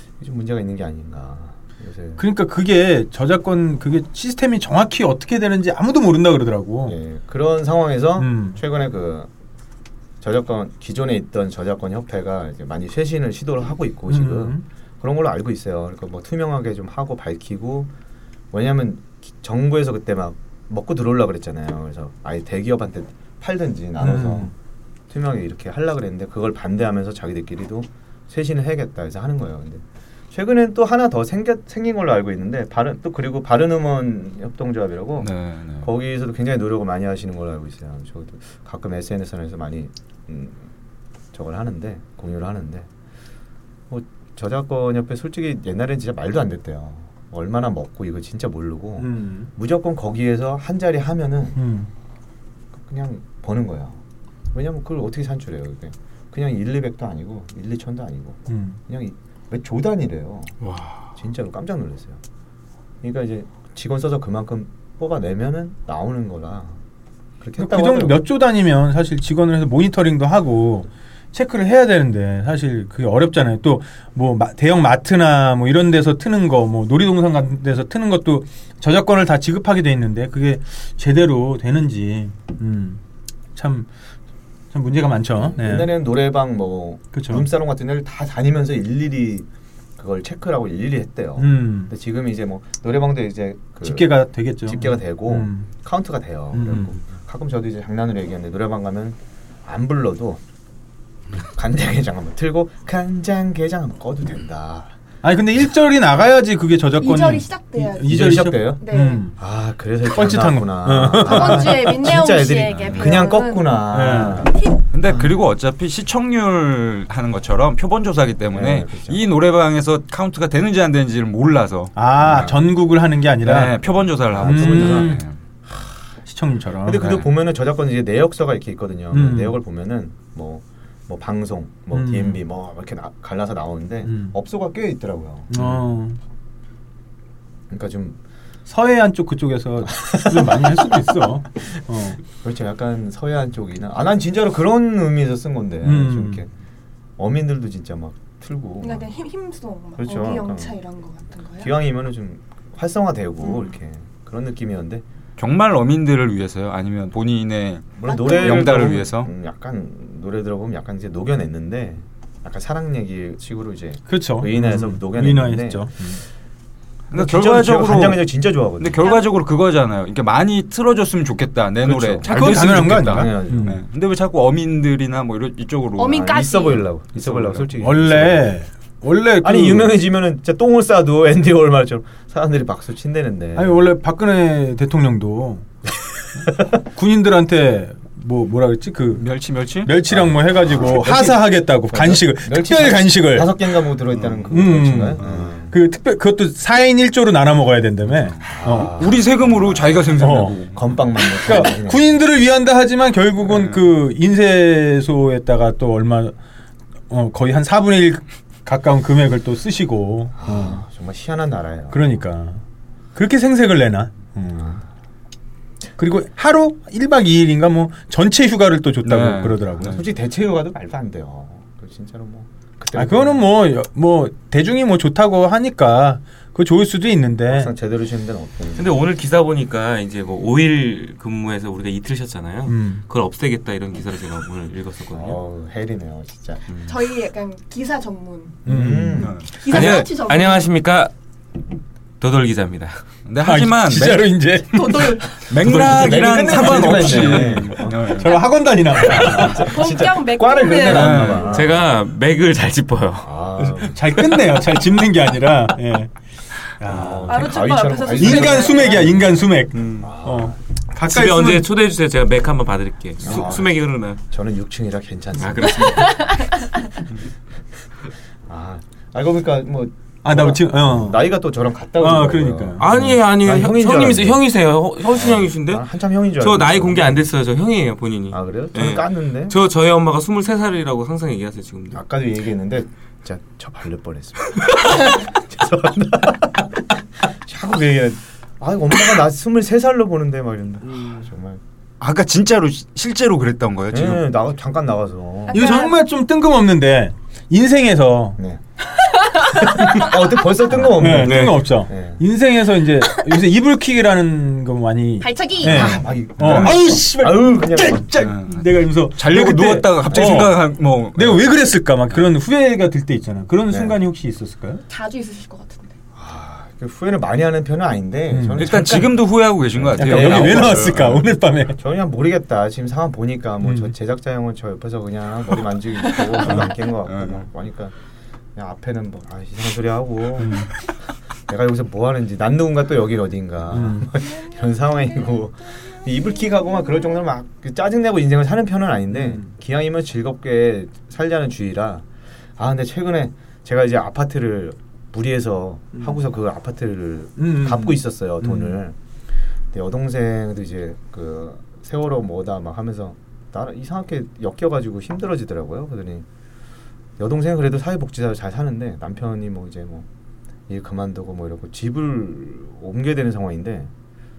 이게 좀 문제가 있는 게 아닌가. 요새 그러니까 그게 저작권 그게 시스템이 정확히 어떻게 되는지 아무도 모른다 그러더라고. 예, 그런 상황에서 어. 음. 최근에 그 저작권 기존에 있던 저작권 협회가 이제 많이 쇄신을 시도를 하고 있고 뭐 지금 음. 그런 걸로 알고 있어요. 그러니까 뭐 투명하게 좀 하고 밝히고 왜냐하면 기- 정부에서 그때 막 먹고 들어올라 그랬잖아요. 그래서 아예 대기업한테 팔든지 나눠서 음. 투명하게 이렇게 하려 그랬는데 그걸 반대하면서 자기들끼리도 쇄신을 해야겠다 해서 하는 거예요. 근데 최근엔 또 하나 더 생겨, 생긴 걸로 알고 있는데 바른 또 그리고 바른음원 협동조합이라고 네, 네. 거기에서도 굉장히 노력을 많이 하시는 걸로 알고 있어요. 저도 가끔 SNS에서 많이 음, 저걸 하는데 공유를 하는데 뭐 저작권 협회 솔직히 옛날엔 진짜 말도 안 됐대요. 얼마나 먹고 이거 진짜 모르고 음. 무조건 거기에서 한 자리 하면은 음. 그냥 버는 거예요. 왜냐면 그걸 어떻게 산출해요? 그게 그냥 1, 200도 아니고 1, 2천도 아니고 음. 그냥 이- 왜 조단이래요. 와. 진짜로 깜짝 놀랐어요. 그러니까 이제 직원 써서 그만큼 뽑아내면은 나오는 거라 그렇게 그 했다고 정도 하더라고요. 몇조 단위면 사실 직원을 해서 모니터링도 하고 체크를 해야 되는데 사실 그게 어렵잖아요. 또 뭐 대형 마트나 뭐 이런 데서 트는 거, 뭐 놀이동산 같은 데서 트는 것도 저작권을 다 지급하게 돼 있는데 그게 제대로 되는지 음, 참참 문제가 많죠. 네. 음, 옛날에는 노래방 뭐 그쵸. 룸사롱 같은 데를 다 다니면서 일일이 그걸 체크하고 일일이 했대요. 음, 근데 지금 이제 뭐 노래방도 이제 그 집계가 되겠죠. 집계가 되고 음. 카운트가 돼요. 음. 그래갖고 가끔 저도 이제 장난으로 얘기하는데 노래방 가면 안 불러도 간장게장 한번 틀고 간장게장 한번 꺼도 된다. 아니 근데 1절이 나가야지 그게 저작권이 이절이 시작돼야지. 이- 음. 이절이 이절이 시작돼요? 네. 아 그래서 이렇게 뻘짓한 안 거. 나왔구나. 아, 저번 주에 민내옹 진짜 애들이 씨에게 그냥 배우는- 껐구나. 근데 아. 그리고 어차피 시청률 하는 것처럼 표본 조사기 때문에 네, 그렇죠. 이 노래방에서 카운트가 되는지 안 되는지를 몰라서 네. 아 전국을 하는 게 아니라 네, 표본 조사를 하고 음. 표본 조사. 네. 시청률처럼. 근데 그거 네. 보면은 저작권 이제 내역서가 이렇게 있거든요. 음. 내역을 보면은 뭐. 뭐 방송, 뭐 음. DMB, 뭐 이렇게 나, 갈라서 나오는데 음. 업소가 꽤 있더라고요. 어. 그러니까 좀 서해안 쪽 그쪽에서 좀 많이 할 수도 있어. 어. 그렇죠. 약간 서해안 쪽이나 아 난 진짜로 그런 의미에서 쓴 건데 음. 좀 이렇게 어민들도 진짜 막 틀고 막 그러니까 힘 힘송, 막 그렇죠. 어기영차 약간 이런 거 같은 거요. 기왕이면은 좀 활성화되고 음. 이렇게 그런 느낌이었는데 정말 어민들을 위해서요? 아니면 본인의 물론 아, 네. 노래 음, 영달을 위해서? 약간 노래 들어보면 약간 이제 녹여냈는데 약간 사랑 얘기 식으로 이제 그렇죠. 의인화해서 녹여냈는데 의인화했죠. 근데 그러니까 진짜 결과적으로 제가 간장게장 진짜 좋아하거든요. 네. 근데 결과적으로 그거잖아요. 이렇게 많이 틀어줬으면 좋겠다 내 그렇죠. 노래 잘 그건 됐으면 당연한 거 좋겠다. 아닌가요? 당연하죠. 음. 네. 근데 왜 자꾸 어민들이나 뭐 이런 이쪽으로 어민까지. 아, 있어 보이려고 있어 보이려고 있어 솔직히 그렇죠. 원래 원래 그- 아니 유명해지면은 진짜 똥을 싸도 앤디 월말처럼 사람들이 박수 친대는데 아니 원래 박근혜 대통령도 군인들한테 뭐 뭐라 그랬지 그 멸치 멸치? 멸치랑 뭐 아, 해가지고 하사하겠다고 간식을 특별 간식을 다섯 개인가 뭐 들어있다는 그거 음. 인가요 그 특별 그것도 4인 1조로 나눠 먹어야 된다며. 아. 어. 아. 우리 세금으로 자기가 생산하고 어. 건빵만 그러니까 먹고 군인들을 위한다 하지만 결국은 그 인쇄소에다가 또 얼마 어, 거의 한 4분의 1 가까운 금액을 또 쓰시고 어. 아, 정말 희한한 나라예요. 그러니까 그렇게 생색을 내나? 음. 그리고 하루 1박 2일인가 뭐 전체 휴가를 또 줬다고 네. 그러더라고요. 솔직히 대체 휴가도 말도 안 돼요. 그 진짜로 뭐 그때 아 그거는 뭐 뭐 대중이 뭐 좋다고 하니까 그거 좋을 수도 있는데 막상 제대로 쉬는 데는 없고. 근데 오늘 기사 보니까 이제 뭐 5일 근무해서 우리가 이틀 쉬었잖아요. 음. 그걸 없애겠다 이런 기사를 제가 오늘 읽었었거든요. 음. 어 헬이네요 진짜. 저희 약간 기사 전문, 음. 음. 기사 설치 전문. 안녕하십니까 도돌 기자입니다. 근데 하지만 아, 진짜로 이제 도돌 맥락이랑 맥락이 상관없이 끝내는 네. 저 학원 다니나 본격 과를 그런데 맥주맨. 나왔나 봐. 네. 제가 맥을 잘 짚어요. 아, 음. 잘 끝내요. 잘 짚는 게 아니라 예. 아, 아로치파 가위처럼 옆에서 가위. 인간 수맥이야 인간 수맥. 어. 가까이 집에 숨은- 언제 초대해 주세요. 제가 맥 한번 받을게. 아. 수, 수맥이 흐르나. 저는 6층이라 괜찮습니다. 아 그렇습니다. 아, 알고 보니까 뭐 아, 나 지금 어. 나이가 또 저랑 같다고. 아, 그러더라고요. 음. 그러니까. 아니에요, 아니에요. 난 형인 줄 형님이세요. 알았는데. 형이세요. 허- 허순 형이신데. 난 한참 형인 줄 저 알았는데. 나이 공개 안 됐어요. 저 형이에요, 본인이. 아 그래요? 저는 예. 깠는데 저 저희 엄마가 23살이라고 항상 얘기하세요, 지금도. 아까도 얘기했는데 진짜 저 발릴 뻔했습니다. 죄송합니다. 자꾸 그 얘기해. 아 엄마가 나 23살로 보는데 막 이런다. 음. 아, 정말. 아까 진짜로 시- 실제로 그랬던 아, 거예요 지금? 예, 나 잠깐 나가서. 이거 정말 좀 뜬금없는데 인생에서 네. 어, 근데 벌써 네, 뜬금없네. 뜬금없죠. 네. 인생에서 이제 요새 이불킥이라는 거 많이 발차기. 네. 아, 막 이- 어, 아유 씨발 아유 그냥 막 짝 네. 내가 이러면서 자려고 내가 그때- 누웠다가 갑자기 어, 생각한 뭐 내가 왜 그랬을까 막 그런 후회가 들 때 있잖아. 그런 네. 순간이 혹시 있었을까요? 자주 있으실 것 같은데. 그 후회를 많이 하는 편은 아닌데 음. 저는 일단 잠깐- 지금도 후회하고 계신 것 같아요. 약간 여기 왜 나온 나왔을까 거를. 오늘 밤에 저는 그냥 모르겠다. 지금 상황 보니까 뭐 저 네. 음. 제작자 형은 저 옆에서 그냥 머리 만지고 있고 별로 안깬것 네. 같고 막 보니까 그냥 앞에는 뭐 아, 이상한 소리 하고 음. 내가 여기서 뭐 하는지 난 누군가 또 여길 어딘가 음. 이런 상황이고 이불킥하고 막 그럴 정도로 막그 짜증내고 인생을 사는 편은 아닌데 음. 기왕이면 즐겁게 살자는 주의라 아 근데 최근에 제가 이제 아파트를 무리해서 하고서 그 아파트를 음. 갚고 있었어요 돈을 근데 여동생도 이제 그 세월호 뭐다 막 하면서 나 이상하게 엮여가지고 힘들어지더라고요. 그러더니 여동생은 그래도 사회복지사로 잘 사는데 남편이 뭐 이제 뭐 일 그만두고 뭐 이러고 집을 옮겨야 되는 상황인데